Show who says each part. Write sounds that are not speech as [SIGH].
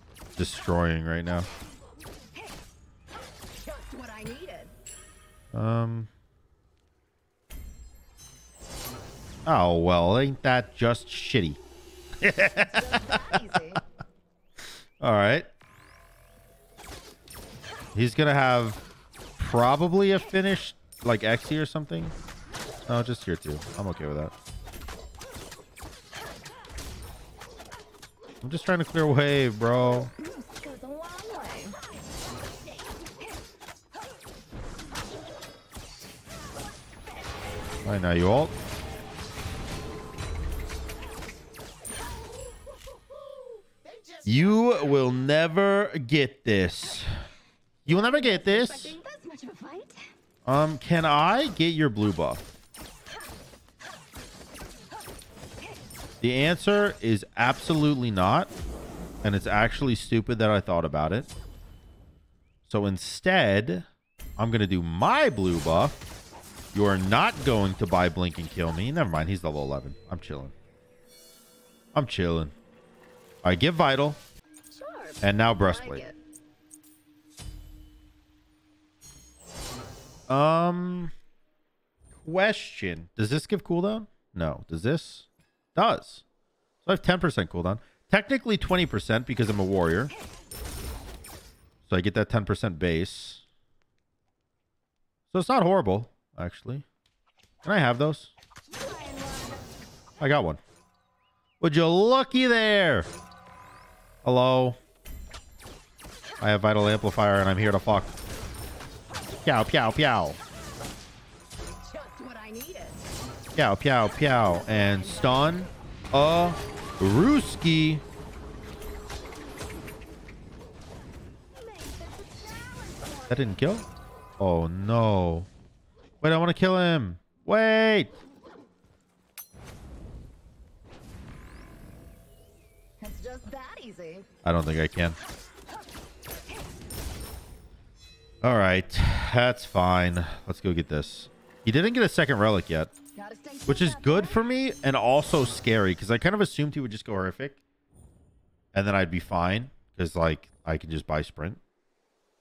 Speaker 1: destroying right now.
Speaker 2: Just what I needed.
Speaker 1: Um. Oh well, ain't that just shitty?
Speaker 2: Just that easy. [LAUGHS]
Speaker 1: All right. He's gonna have probably a finish, like Xe or something? No, just here too. I'm okay with that. I'm just trying to clear wave, bro.
Speaker 2: Boost goes a long way.
Speaker 1: All right, now you alt. You will never get this. You will never get this. Um, can I get your blue buff? The answer is absolutely not. And it's actually stupid that I thought about it. So instead, I'm going to do my blue buff. You are not going to buy Blink and kill me. Never mind. He's level 11. I'm chilling. I'm chilling. Right, get Vital.
Speaker 2: Sure.
Speaker 1: And now Breastplate.
Speaker 2: like.
Speaker 1: Um, question: Does this give cooldown? No. Does this? Does. So I have ten percent cooldown. Technically twenty percent because I'm a warrior. So I get that ten percent base. So it's not horrible, actually. Can I have those? I got one. Would you looky there? Hello. I have vital amplifier and I'm here to fuck.
Speaker 2: What I needed.
Speaker 1: Pow, pow, pow. And stun a Ruski. That didn't kill? Oh, no. Wait, I want to kill him. Wait. I don't think I can. All right. That's fine. Let's go get this. He didn't get a second relic yet, which is good for me and also scary because I kind of assumed he would just go horrific and then I'd be fine because, like, I can just buy sprint.